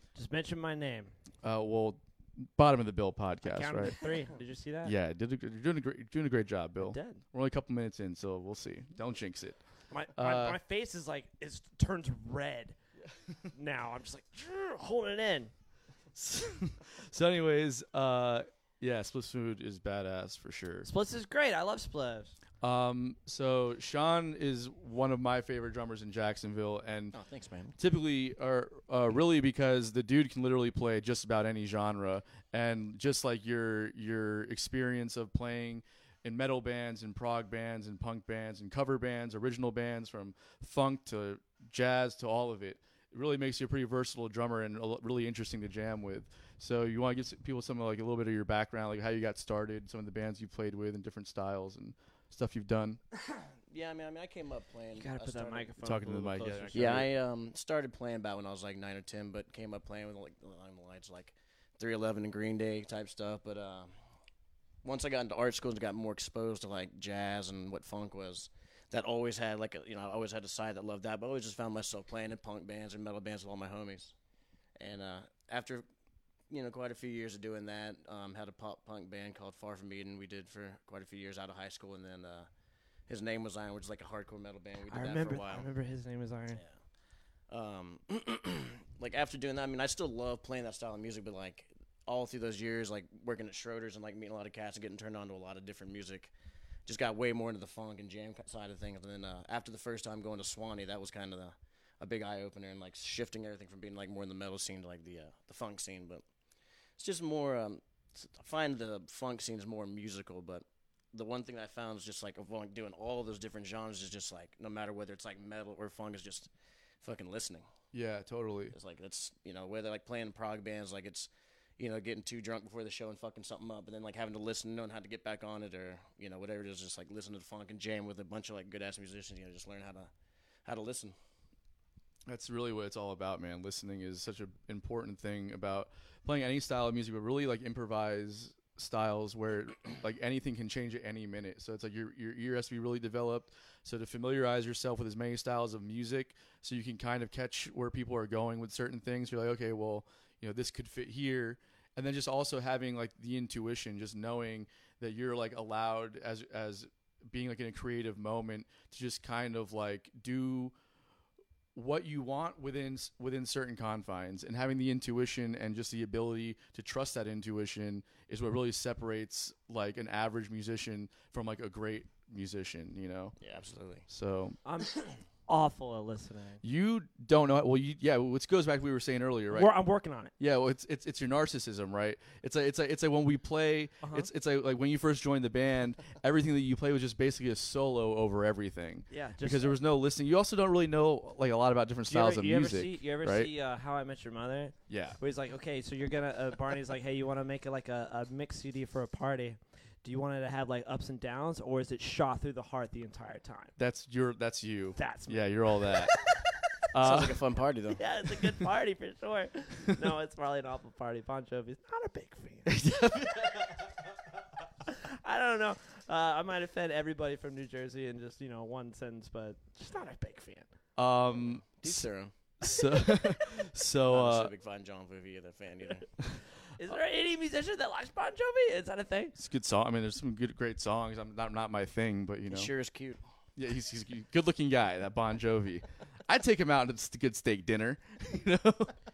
Just mention my name. uh, well, bottom of the bill I podcast, counted right? to three. Did you see that? Yeah, did a, good- you're doing a great you're doing a great job, I Bill. did. We're only a couple minutes in, so we'll see. Don't jinx it. My, my, Uh, my face is like, it's turned red now. I'm just like, hold it in. so, anyways, uh, yeah, Split Food is badass for sure. Splits is great. I love splits. Um, so Sean is one of my favorite drummers in Jacksonville, and Oh, thanks, man. typically, or uh, really, because the dude can literally play just about any genre, and just like your your experience of playing in metal bands and prog bands and punk bands and cover bands, original bands from funk to jazz to all of it, it really makes you a pretty versatile drummer and a lo- really interesting to jam with. So you want to give s- people some like a little bit of your background, like how you got started, some of the bands you played with, and different styles and stuff you've done. Yeah, I mean, I mean, I came up playing. You gotta I put that started- microphone Talking up a to the little mic, yeah, closer. okay. Yeah, I um started playing about when I was like nine or ten, but came up playing with like the lights like three eleven and Green Day type stuff. But uh, once I got into art school and got more exposed to like jazz and what funk was, that always had like a, you know I always had a side that loved that, but I always just found myself playing in punk bands and metal bands with all my homies. And uh, after you know quite a few years of doing that, um, had a pop punk band called Far From Eden we did for quite a few years out of high school, and then uh, his name was Iron, which is like a hardcore metal band. We did I that remember. for a while. I remember his name was Iron. Yeah. Um, like after doing that, I mean, I still love playing that style of music, but like all through those years, like working at Schroeder's and like meeting a lot of cats and getting turned on to a lot of different music, just got way more into the funk and jam ki- side of things. And then uh, after the first time going to Swanee, that was kind of the a big eye opener and like shifting everything from being like more in the metal scene to like the uh, the funk scene. But it's just more. Um, s- I find the funk scene is more musical, but the one thing that I found is just like of like doing all those different genres is just like no matter whether it's like metal or funk is just fucking listening. Yeah, totally. It's like that's you know whether like playing prog bands like it's you know getting too drunk before the show and fucking something up and then like having to listen and knowing how to get back on it or you know whatever it is just like listen to the funk and jam with a bunch of like good ass musicians you know just learn how to how to listen. That's really what it's all about, man. Listening is such an important thing about playing any style of music, but really like improvise styles where like anything can change at any minute. So it's like your your ear has to be really developed. So to familiarize yourself with as many styles of music, so you can kind of catch where people are going with certain things. You're like, okay, well, you know, this could fit here, and then just also having like the intuition, just knowing that you're like allowed as as being like in a creative moment to just kind of like do what you want within within certain confines and having the intuition and just the ability to trust that intuition is what really separates like an average musician from like a great musician you know Yeah, absolutely. so Um, awful at listening. You don't know. Well, you yeah. Which goes back to what we were saying earlier, right? We're, I'm working on it. yeah. Well, it's it's it's your narcissism, right? It's like it's like it's like when we play. Uh-huh. It's it's like, like when you first joined the band, everything that you play was just basically a solo over everything. Yeah, just because there was no listening. You also don't really know like a lot about different Do you styles ever, of you music. Ever see, you ever right? see uh, How I Met Your Mother? yeah. Where he's like, okay, so you're gonna uh, Barney's like, hey, you want to make it like a, a mix CD for a party? Do you want it to have like ups and downs, or is it shot through the heart the entire time? That's your that's you. That's me. Yeah, you're all that. Sounds uh, like a fun party though. Yeah, it's a good party for sure. No, it's probably an awful party. Bon Jovi's not a big fan. I don't know. Uh, I might offend everybody from New Jersey in just you know one sentence, but just not a big fan. um Dude, Sarah. so so Not uh a big fan John Bouvie either fan either. Is there any musician that likes Bon Jovi? Is that a thing? it's a good song. I mean, there's some good, great songs. I'm not not my thing, but you know, He sure is cute. yeah, he's he's a good looking guy. That Bon Jovi, I'd take him out to a good steak dinner. You know,